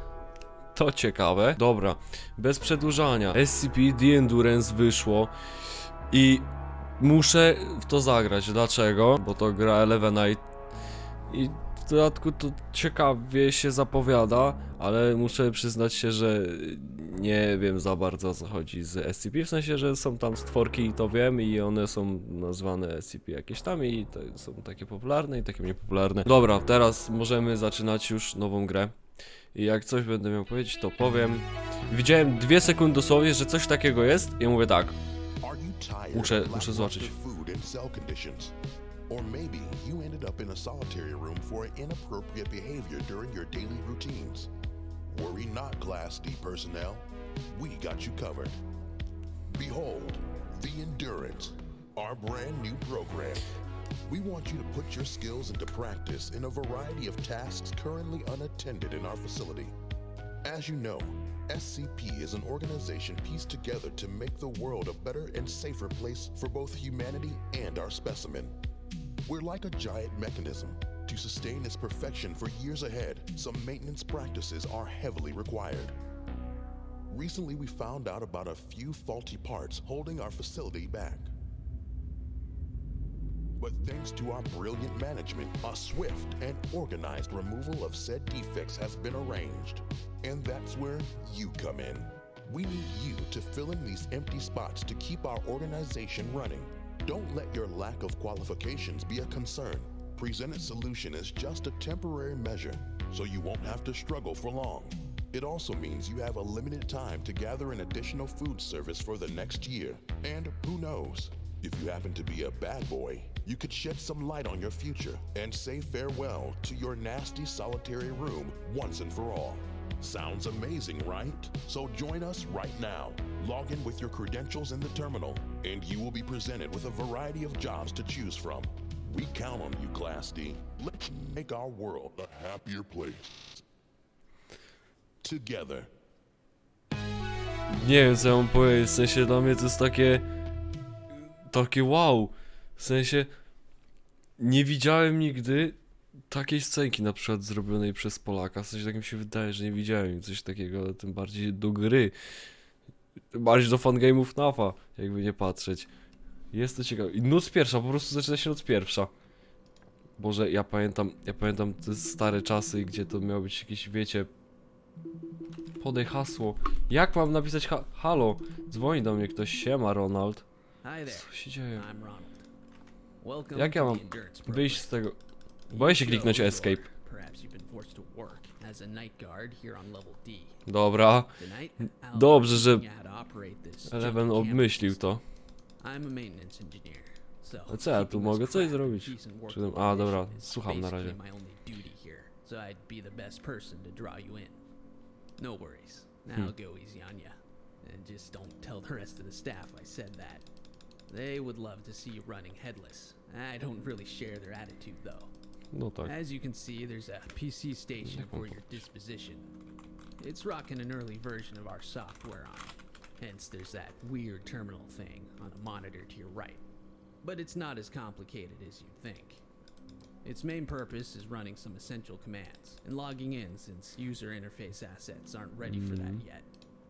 To ciekawe. Dobra, bez przedłużania. SCP The Endurance wyszło i muszę w to zagrać. Dlaczego? Bo to gra Elevenite i w dodatku to ciekawie się zapowiada, ale muszę przyznać się, że nie wiem za bardzo o co chodzi z SCP, w sensie, że są tam stworki i to wiem i one są nazwane SCP jakieś tam i to są takie popularne i takie mniej popularne. Dobra, teraz możemy zaczynać już nową grę. I jak coś będę miał powiedzieć, to powiem. Widziałem dwie sekundy dosłownie, że coś takiego jest i mówię tak. Muszę- muszę zobaczyć. Or maybe you ended up in a solitary room for inappropriate behavior during your daily routines. Worry not, Class D personnel. We got you covered. Behold, the Endurance, our brand new program. We want you to put your skills into practice in a variety of tasks currently unattended in our facility. As you know, SCP is an organization pieced together to make the world a better and safer place for both humanity and our specimen. We're like a giant mechanism. To sustain its perfection for years ahead, some maintenance practices are heavily required. Recently, we found out about a few faulty parts holding our facility back. But thanks to our brilliant management, a swift and organized removal of said defects has been arranged. And that's where you come in. We need you to fill in these empty spots to keep our organization running. Don't let your lack of qualifications be a concern. Presented solution is just a temporary measure, so you won't have to struggle for long. It also means you have a limited time to gather an additional food service for the next year. And who knows? If you happen to be a bad boy, you could shed some light on your future and say farewell to your nasty solitary room once and for all. Sounds amazing, right? So join us right now. Log in with your credentials in the terminal, and you will be presented with a variety of jobs to choose from. We count on you, Class D. Let's make our world a happier place. Together. Nie wiem co mam powiedzieć, w sensie dla mnie to jest takie... Takie wow. W sensie... Nie widziałem nigdy takiej scenki na przykład zrobionej przez Polaka. W sensie tak mi się wydaje, że nie widziałem coś takiego, tym bardziej do gry. Tym bardziej do fangame'ów NAFA, jakby nie patrzeć. Jest to ciekawe. I noc pierwsza, po prostu zaczyna się noc pierwsza. Boże, ja pamiętam, ja pamiętam te stare czasy, gdzie to miało być jakieś, wiecie... Podaj hasło. Jak mam napisać ha halo? Dzwoni do mnie ktoś, siema Ronald. Co się dzieje? Jak ja mam wyjść z tego? Boję się kliknąć escape. Dobra. Dobrze, że Eleven obmyślił to. a co ja tu mogę coś zrobić? Czy tam- a, dobra, słucham na razie. So I'd be the best person to draw you in. No worries. Now Hmm. Go easy on you. And just don't tell the rest of the staff I said that. They would love to see you running headless. I don't really share their attitude though. No tak. As you can see, there's a PC station for your disposition. It's rocking an early version of our software on it. Hence, there's that weird terminal thing on a monitor to your right. But it's not as complicated as you'd think. Its main purpose is running some essential commands and logging in since user interface assets aren't ready for that yet.